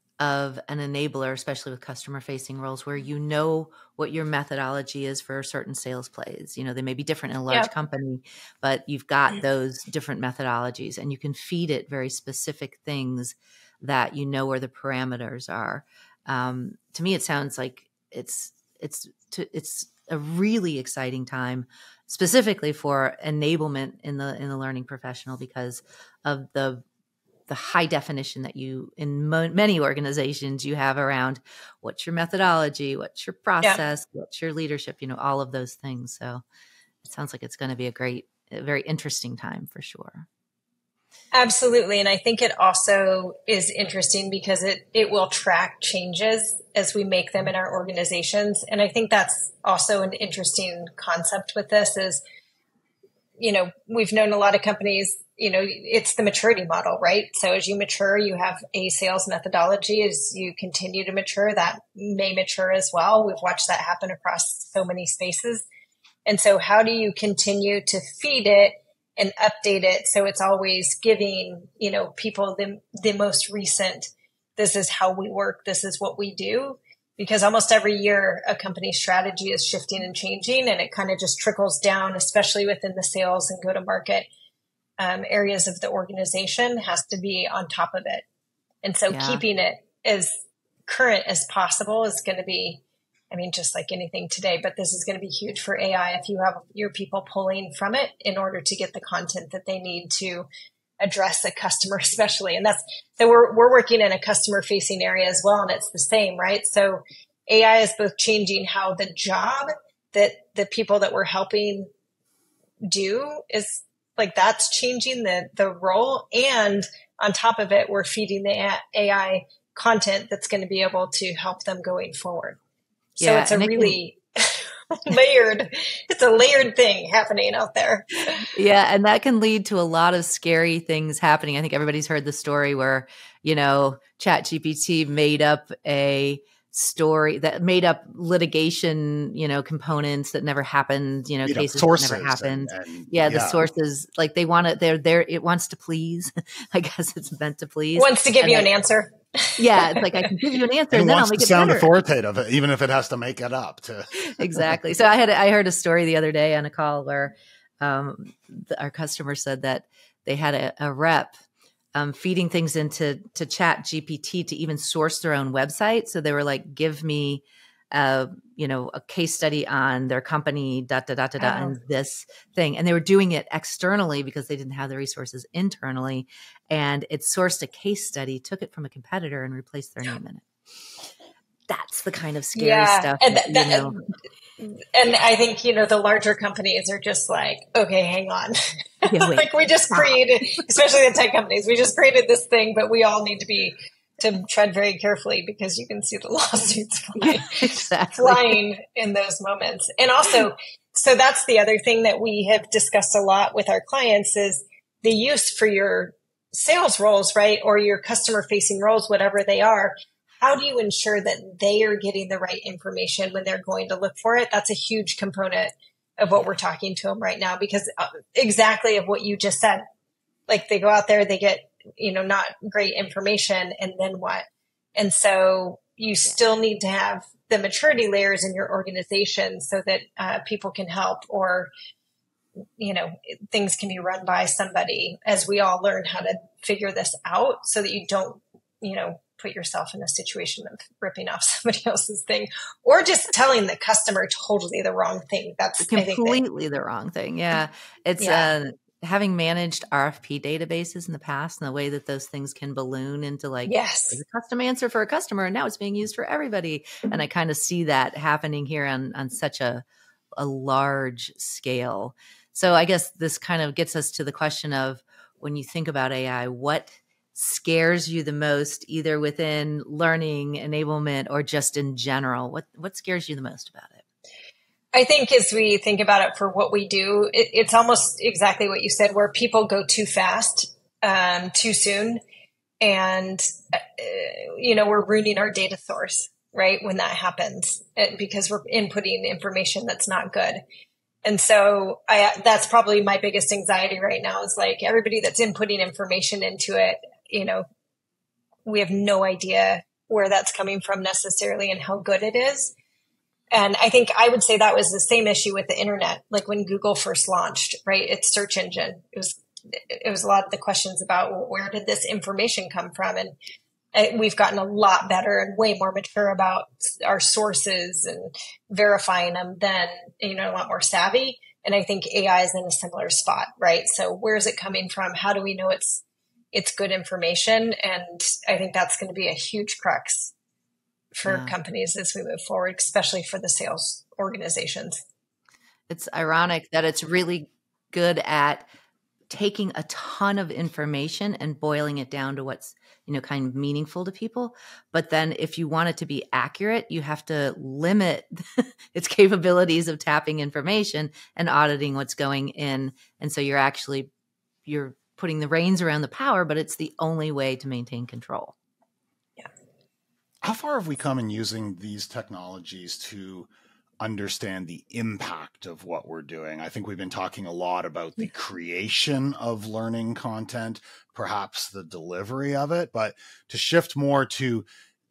of an enabler, especially with customer facing roles, where you know what your methodology is for certain sales plays. You know, they may be different in a large yeah. company, but you've got mm. those different methodologies and you can feed it very specific things that you know where the parameters are um, to me, it sounds like it's it's to, it's a really exciting time, specifically for enablement in the in the learning professional because of the the high definition that you in mo- many organizations you have around what's your methodology, what's your process, yeah. what's your leadership, you know, all of those things. So it sounds like it's going to be a great, a very interesting time for sure. Absolutely. And I think it also is interesting because it, it will track changes as we make them in our organizations. And I think that's also an interesting concept with this is, you know, we've known a lot of companies, you know, it's the maturity model, right? So as you mature, you have a sales methodology. As you continue to mature, that may mature as well. We've watched that happen across so many spaces. And so how do you continue to feed it and update it. So it's always giving you know people the the most recent this is how we work this is what we do. Because almost every year a company's strategy is shifting and changing and it kind of just trickles down especially within the sales and go to market um, areas of the organization has to be on top of it. And so yeah. keeping it as current as possible is going to be I mean, just like anything today, but this is going to be huge for AI if you have your people pulling from it in order to get the content that they need to address a customer, especially. And that's, so we're, we're working in a customer facing area as well. And it's the same, right? So AI is both changing how the job that the people that we're helping do is like that's changing the, the role. And on top of it, we're feeding the AI content that's going to be able to help them going forward. So yeah, it's a really can, layered, it's a layered thing happening out there. Yeah. And that can lead to a lot of scary things happening. I think everybody's heard the story where, you know, Chat GPT made up a, story that made up litigation, you know, components that never happened, you know, cases that never happened. And, and, yeah, the sources like they want to they're there it wants to please. I guess it's meant to please. Wants to give and you an answer yeah, it's like I can give you an answer, and, and then I'll make it sound better. authoritative, even if it has to make it up. To exactly. So I had I heard a story the other day on a call where um, the, our customer said that they had a, a rep um, feeding things into to Chat GPT to even source their own website. So they were like, "Give me." A you know a case study on their company da da da da da oh. and this thing and they were doing it externally because they didn't have the resources internally and it sourced a case study took it from a competitor and replaced their name in it that's the kind of scary yeah. stuff. And, that, that, you know. and I think, you know, the larger companies are just like, okay, hang on. Yeah, like we just created, especially the tech companies, we just created this thing, but we all need to be to tread very carefully because you can see the lawsuits flying, exactly. flying in those moments. And also, so that's the other thing that we have discussed a lot with our clients is the use for your sales roles, right? Or your customer facing roles, whatever they are. How do you ensure that they are getting the right information when they're going to look for it? That's a huge component of what we're talking to them right now because uh, exactly of what you just said. Like they go out there, they get, you know, not great information and then what? And so you still need to have the maturity layers in your organization so that uh, people can help or you know things can be run by somebody as we all learn how to figure this out so that you don't you know put yourself in a situation of ripping off somebody else's thing or just telling the customer totally the wrong thing that's completely the wrong thing yeah it's yeah. uh having managed RFP databases in the past and the way that those things can balloon into like yes a custom answer for a customer and now it's being used for everybody and mm-hmm. I kind of see that happening here on on such a a large scale. So I guess this kind of gets us to the question of when you think about AI, what scares you the most either within learning enablement or just in general? What what scares you the most about it? I think as we think about it for what we do, it, it's almost exactly what you said, where people go too fast, um, too soon. And, uh, you know, we're ruining our data source, right? When that happens, it, because we're inputting information that's not good. And so I, that's probably my biggest anxiety right now is like everybody that's inputting information into it, you know, we have no idea where that's coming from necessarily and how good it is. And I think I would say that was the same issue with the internet, like when Google first launched, right? Its search engine. It was, it was a lot of the questions about where did this information come from? And uh, we've gotten a lot better and way more mature about our sources and verifying them than, you know, a lot more savvy. And I think AI is in a similar spot, right? So where is it coming from? How do we know it's, it's good information? And I think that's going to be a huge crux for yeah. companies as we move forward, especially for the sales organizations. It's ironic that it's really good at taking a ton of information and boiling it down to what's you know kind of meaningful to people but then if you want it to be accurate you have to limit its capabilities of tapping information and auditing what's going in and so you're actually you're putting the reins around the power but it's the only way to maintain control how far have we come in using these technologies to understand the impact of what we're doing? I think we've been talking a lot about the creation of learning content, perhaps the delivery of it, but to shift more to